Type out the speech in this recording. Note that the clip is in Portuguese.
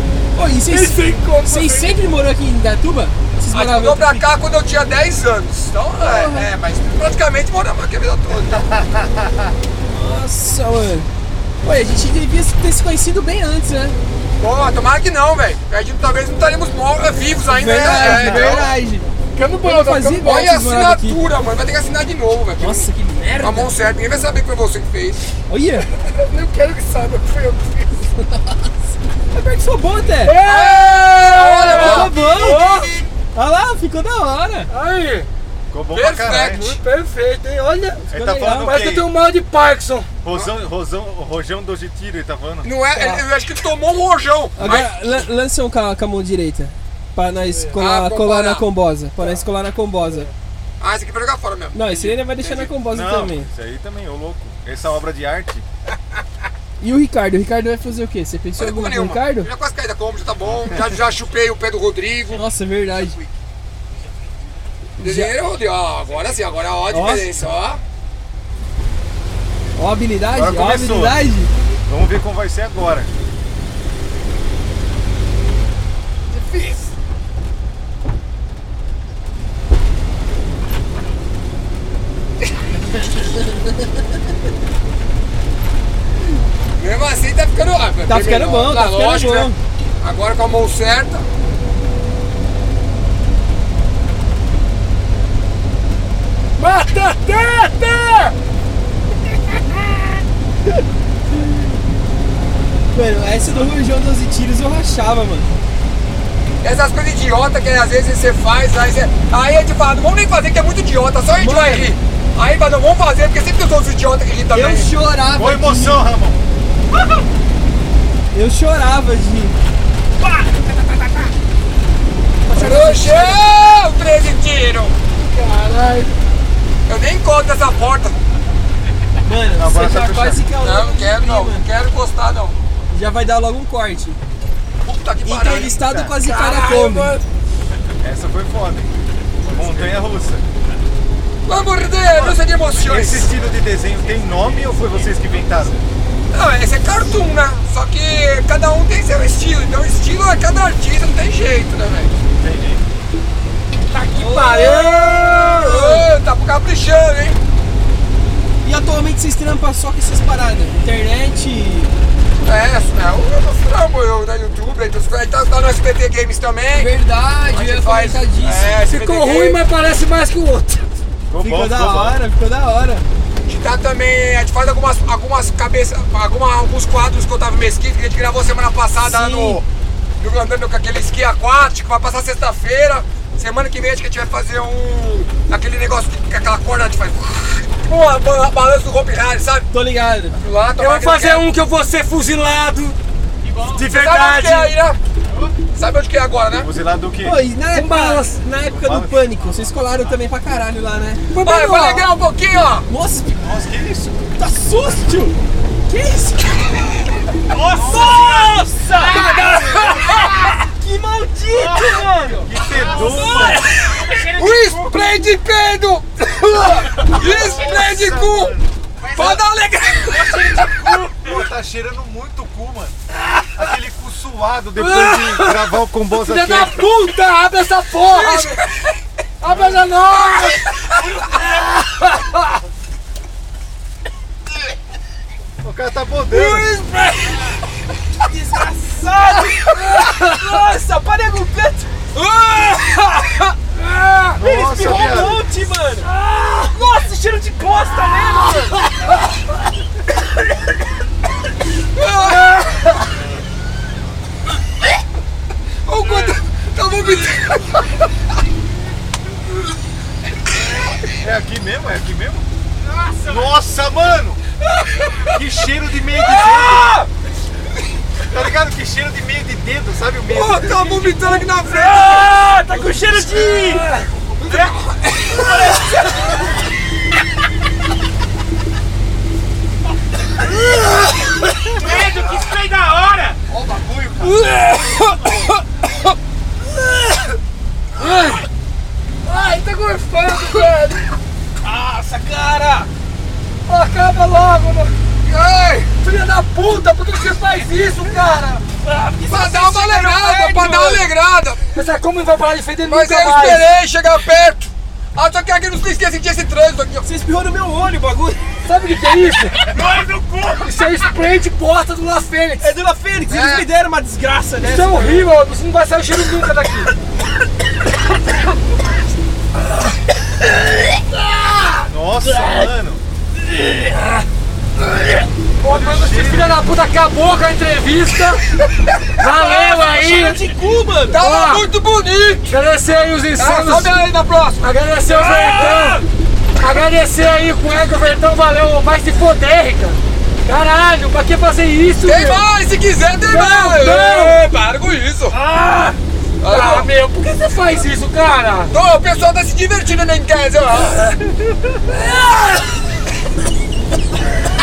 Ô, e vocês, sei como vocês sempre morou aqui em Datuba? Vocês A gente moravam mudou pra cá quando eu tinha 10 anos. Então, é, é, mas praticamente moramos aqui a vida toda. Nossa, mano. Pô, a gente devia ter se conhecido bem antes, né? Pô, tomara que não, velho. A gente talvez não estaremos mor- eh, vivos ainda. né? É, então- verdade. Ficando Eu fazia ideia Olha a que vocês moravam aqui. assinatura, mano. Vai ter que assinar de novo, velho. Nossa, que merda. Com a mão certa, ninguém vai saber que foi você que fez. Olha, Não quero que saiba que foi eu que fiz. eu perdi é sua boa até. Olha, Ficou mano. bom. Olha lá, ficou da hora. Aí, Ficou bom pra caralho. Perfeito. perfeito, hein? Olha. É Ele tá falando o Parece que eu quê? tenho um mal de Parkinson. um Rosão, Rosão, Rojão do Jitiro, ele tá falando? Não é, ele- eu acho que ele tomou um rojão. Mas Agora, lan- lança um com a, com a mão direita. Pra nós colar, Ah, colar na comparar. combosa. Pra nós colar na combosa. Ah, esse aqui vai jogar fora mesmo. Não, esse aí ele vai deixar na combosa Não, também. isso aí também, ô louco. Essa obra de arte. E o Ricardo? O Ricardo vai fazer o quê? Você pensou Olha em alguma como é coisa, nenhuma. Ricardo? Eu já quase caí da Kombi, já tá bom. Já, já chupei o pé do Rodrigo. Nossa, é verdade. Desenheiro, Rodrigo. Ó, agora sim, agora ó, a Nossa. diferença, ó. Ó a habilidade, Agora ó a começou. habilidade. Vamos ver como vai ser agora. Mesmo assim tá ficando. ah, bem Tá ficando melhor. bom, tá ficando lógico, bom. né? Agora com a mão certa. Mata teta! Mano, essa do Rojão 12 tiros eu rachava, mano. É Essas coisas idiota que às vezes você faz, aí você. Aí a gente fala, não vamos nem fazer que é muito idiota, só a gente Mano. vai rir. Aí fala, não vamos fazer, porque sempre tem os outros idiotas que rir também. Eu chorava. Boa de- emoção, Ramon. Eu chorava de. Trouxão, 13 tiro! Caralho! Eu nem conto essa porta. Mano, Agora você tá já fechado. quase que é o Não, não louco de quero não, mim, não mano. quero encostar não. Já vai dar logo um corte. Puta que pariu. Entrevistado com a Zicara Caralho, Kombi. mano. Essa foi foda. Montanha russa. Pelo amor de Deus, não sei de emoções. Esse estilo de desenho tem nome ou foi vocês que inventaram? Não, esse é cartoon, né? Só que cada um tem seu estilo. Então, estilo é cada artista, não tem jeito, né, velho? Entendi. Que Ah! Ô, Tá caprichando, hein? E atualmente vocês trampam só com essas paradas? Internet. É, é o eu trampo eu da YouTube, aí tu tá, tá no SBT Games também. Verdade, Onde eu ia faz- comentar disso. É, SBT Ficou ruim, Games. mas parece mais que o outro. Ficou Ficou bom, da ficou bom. hora, ficou da hora. A gente tá também, a gente faz algumas, algumas cabeças, alguma, alguns quadros que eu tava Mesquita, que a gente gravou semana passada lá Sim. no, no andando com aquele esqui aquático, vai passar sexta-feira. Semana que vem acho que a gente vai fazer um. aquele negócio que, que aquela corda a gente faz. Tipo uma, ba- balança do Hopi Hari, sabe? Tô ligado. Lá, Eu vou fazer um que eu vou ser fuzilado. De Sabe onde verdade. que é aí, né? Sabe onde que é agora, né? Você lá do que? Pô, e na época, balas. na época do Balas. pânico, vocês colaram também pra caralho lá, né? Vai, vai legal um pouquinho, ó. Nossa, Nossa, que isso? tá susto! Que isso? Tá Que maldito! Que fedor! O spray de peido! spray de cu! Pra um dar alegria! Pô, tá cheirando muito cu, mano. Aquele cu suado depois de gravar o combosa Filha da quente. puta, abre essa porra! Abre essa não! O cara tá podendo. Desgraçado! Nossa, para com o canto! Ele Nossa, espirrou um viado. monte, mano! Ah! Nossa, cheiro de bosta mesmo, mano! Olha o quanto tá vomitando. É aqui mesmo? É aqui mesmo? Nossa, mano. Nossa, mano! Que cheiro de meio de dedo! Tá ligado? Que cheiro de meio de dedo, sabe o meio? Pô, tá vomitando aqui na frente. Ah, tá com cheiro de... Pedro, que isso foi da hora. Ai, tá gorfando, velho. Nossa, cara! Acaba logo, mano. Ai, filha da puta, por que você faz isso, cara? Pra dar uma alegrada, pra dar uma alegrada. Pensar como ele vai parar de feder Mas nunca eu mais. esperei chegar perto. Ah, só que aqui não se esquece que esse trânsito aqui, ó. Você espirrou no meu olho, o bagulho! Sabe o que, que é isso? Dois no cu. Isso é spray de bosta do La Fênix. É Dona Fênix, eles É. me deram uma desgraça né? Isso dessa! é horrível, isso não vai sair o cheiro nunca daqui. Nossa, mano! Pô, mas você, filha da puta, acabou com a entrevista. Valeu Cheiro aí. de cu, mano! Tava Ó. muito bonito. Agradecer aí os Ah, insanos. sobe aí na próxima. Ah! Agradecer o Vertão. Agradecer aí com o Eco Vertão, valeu. Vai se foder, Rica. Caralho, pra que fazer isso, Tem meu? mais, se quiser tem Não, mais. não. É, Para com isso. Ah, ah, Ah, meu, por que você faz isso, cara? Ó, o pessoal tá se divertindo na casa, ó.